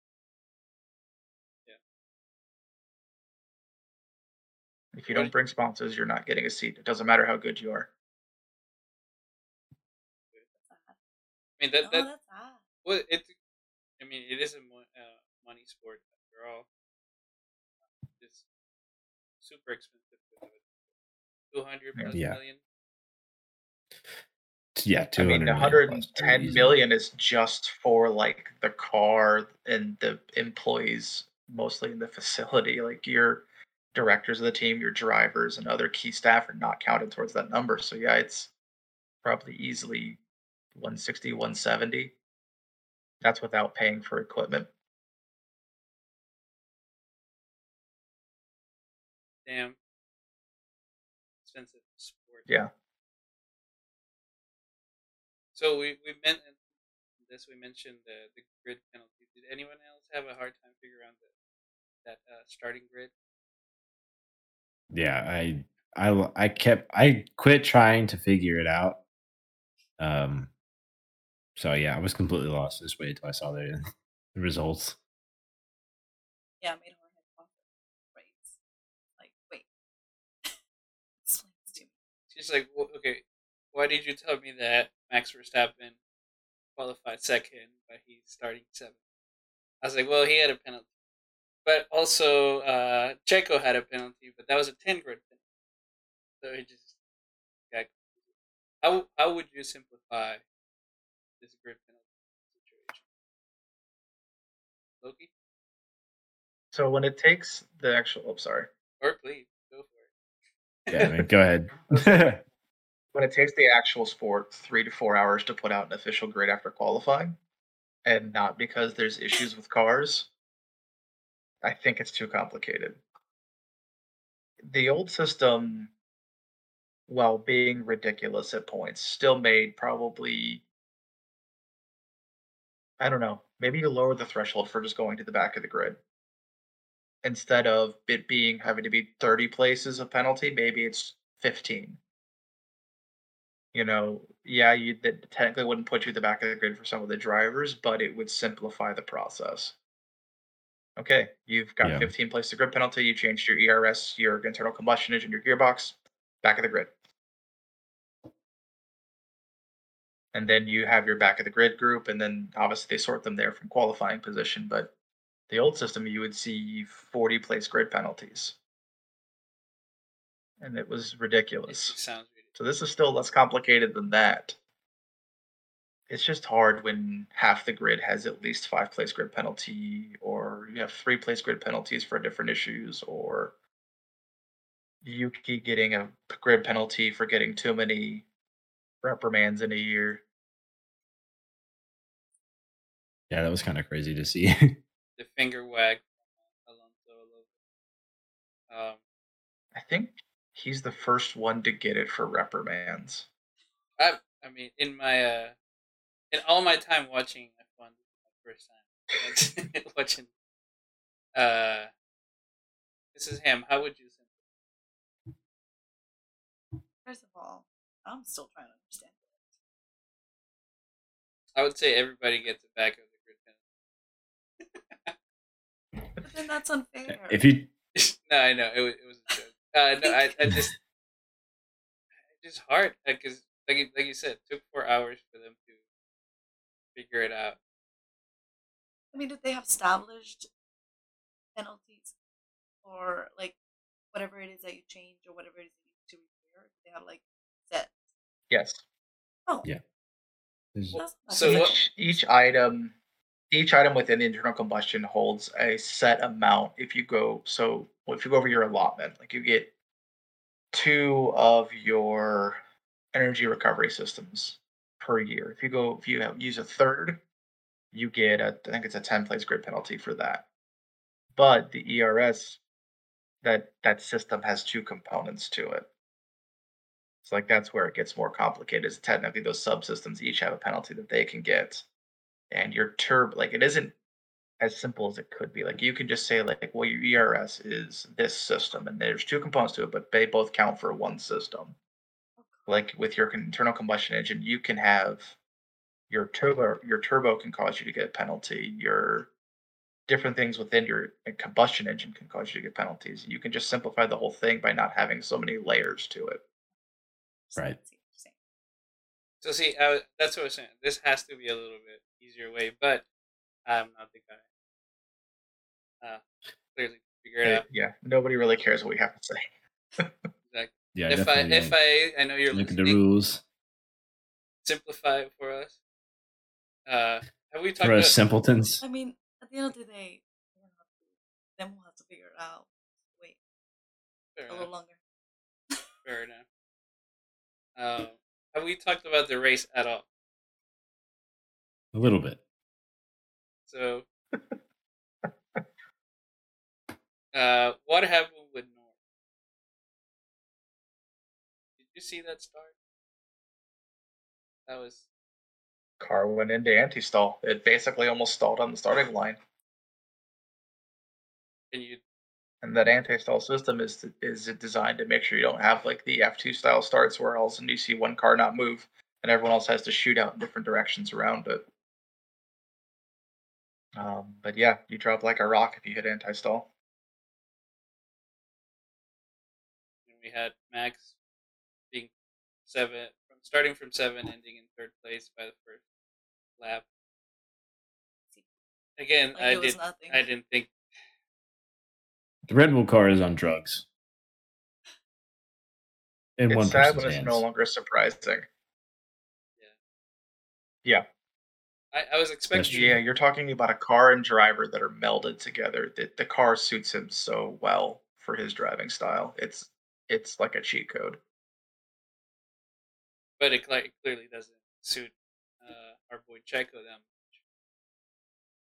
Yeah. If you don't bring sponsors, you're not getting a seat. It doesn't matter how good you are. I mean that Oh, that that's odd. well it. I mean it is a mo- uh, money sport after all. It's super expensive. Two hundred Yeah. plus Yeah. million. Yeah, two I mean, 110 million is just for like the car and the employees, mostly in the facility. Like your directors of the team, your drivers, and other key staff are not counted towards that number. So yeah, it's probably easily 160, 170. That's without paying for equipment. Damn. Expensive sport. Yeah. So we we meant this. We mentioned the the grid penalty. Did anyone else have a hard time figuring out the, that uh, starting grid? Yeah, I I I kept I quit trying to figure it out. Um so yeah, I was completely lost. Just waited till I saw the, the results. Yeah, I made her head pump. Right. Like, wait. Explain this to me. She's like, well, okay, why did you tell me that Max Verstappen qualified second, but he's starting seventh? I was like, well, he had a penalty, but also uh, Checo had a penalty, but that was a ten grid penalty. So it just got confusing. How how would you simplify this grid penalty situation? Loki So when it takes the actual, oh, sorry. or please go for it. Yeah, I go ahead. when it takes the actual sport three to four hours to put out an official grid after qualifying, and not because there's issues with cars, I think it's too complicated. The old system, while being ridiculous at points, still made probably, I don't know, maybe you lower the threshold for just going to the back of the grid. Instead of it being having to be 30 places of penalty, maybe it's 15 you know, yeah, you that technically wouldn't put you at the back of the grid for some of the drivers, but it would simplify the process. Okay, you've got Yeah. 15 places of grid penalty. You changed your ERS, your internal combustion engine, your gearbox, back of the grid. And then you have your back of the grid group, and then obviously they sort them there from qualifying position. But the old system, you would see 40 place grid penalties, and it was It ridiculous. sounds really. So this is still less complicated than that. It's just hard when half the grid has at least five place grid penalty, or you have three place grid penalties for different issues, or Yuki getting a grid penalty for getting too many reprimands in a year. Yeah, that was kind of crazy to see. The finger wag Alonso a little bit. Um, I think he's the first one to get it for reprimands. I I mean, in my uh, in all my time watching F1, this is my first time watching. Uh, this is him. How would you? Say? First of all, I'm still trying to understand it. I would say everybody gets a back of the grid penalty. But then that's unfair. if you no, I know it was it was a joke. Uh, no, I, I just it's just hard because like you- like you said, it took four hours for them to figure it out. I mean, did they have established penalties or like whatever it is that you change or whatever it is that you need to repair? Do they have like set? Yes. Oh, Yeah. there's- that's So each each item each item within the internal combustion holds a set amount if you go so if you go over your allotment like you get two of your energy recovery systems per year if you go if you have, use a third you get a, i think it's a 10 place grid penalty for that but the ers that that system has two components to it it's like that's where it gets more complicated. Is technically those subsystems each have a penalty that they can get, and your turb like it isn't as simple as it could be. Like you can just say like, well, your ERS is this system, and there's two components to it, but they both count for one system. Like with your internal combustion engine, you can have your turbo. Your turbo can cause you to get a penalty. Your different things within your uh, combustion engine can cause you to get penalties. You can just simplify the whole thing by not having so many layers to it. Right. See what you're saying. So see, I, was- that's what I was saying. This has to be a little bit easier way, but I'm not the guy. Uh, clearly figure it Eh, out. yeah, nobody really cares what we have to say. Exactly. yeah, if I if I I know you're look at the rules simplify it for us. Uh, have we talked for about? us simpletons. I mean, at the end of the day, we're gonna have to, then we'll have to figure it out. Wait Fair a enough. little longer. Fair enough. Um, have we talked about the race at all? A little bit. So, uh, what happened with North? Did you see that start? That was Car went into anti-stall. It basically almost stalled on the starting line. can you And that anti-stall system is is designed to make sure you don't have like the F2 style starts where all of a sudden you see one car not move and everyone else has to shoot out in different directions around it. Um, but yeah, you drop like a rock if you hit anti-stall. we had Max being seven from starting from seven, ending in third place by the first lap. Again, Like I did. nothing. I didn't think. The Red Bull car is on drugs. In one it's sad person's when it's hands. no longer surprising. Yeah. Yeah. I, I was expecting. Yeah, you're talking about a car and driver that are melded together. That the car suits him so well for his driving style. It's it's like a cheat code. but it cle- clearly doesn't suit uh, our boy Checo that